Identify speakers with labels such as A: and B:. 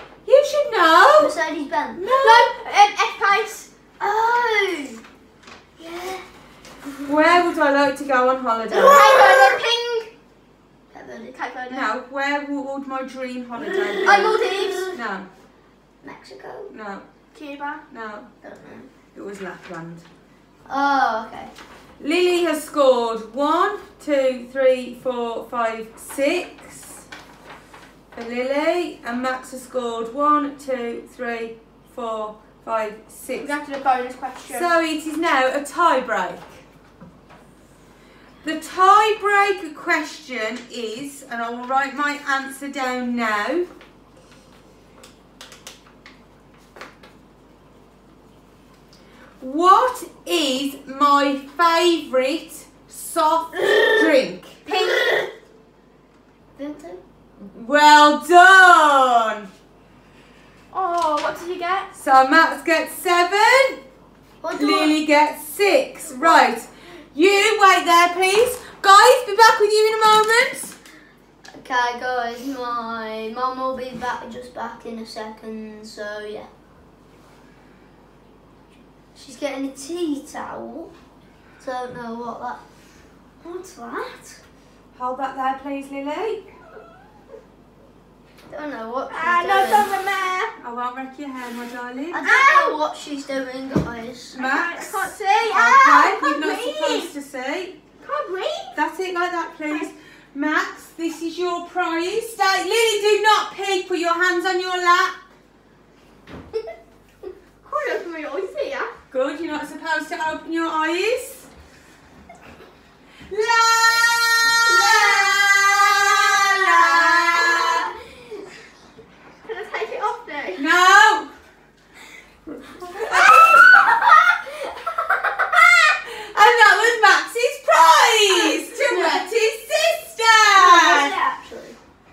A: You should know!
B: Mercedes Benz.
C: No. Um, F-Pace.
B: Oh.
A: Where would I like to go on holiday?
C: Cape Verde.
B: Cape
C: Cape Verde.
A: No, where would my dream holiday be?
C: Oh, Maldives.
A: No,
B: Mexico.
A: no,
C: Cuba.
A: no.
B: Don't know.
A: It was Lapland.
B: Oh, okay.
A: Lily has scored one, two, three, four, five, six for Lily, and Max has scored one, two, three, four, five, six.
C: We're
A: six.
C: going to do the bonus question.
A: So it is now a tie break. The tiebreaker question is, and I will write my answer down now. What is my favourite soft drink?
B: Pink.
A: Well done.
C: Oh, what did you get?
A: So Max gets seven. Lily gets six. Right. You wait there, please. Guys, be back with you in a moment.
B: Okay, guys, my mum will be back just back in a second, so yeah. She's getting a tea towel. Don't know what that. What's that?
A: Hold that there, please, Lily.
B: Don't know what
C: Ah, no
B: doing.
C: problem there.
A: I won't wreck your hair, my darling.
B: I don't know what she's doing, guys.
C: I
A: Max.
C: can't see.
A: Okay,
C: Ah,
A: you're not supposed to see.
C: Can't breathe.
A: That's it, like that, please. Max, this is your prize. Stay. Lily, do not peek. Put your hands on your lap.
C: Can't my eyes here.
A: Good, you're not supposed to open your eyes. La la.
C: Can I take it off now?
A: No. And that was Max's prize to wet his sister.
B: What was it actually?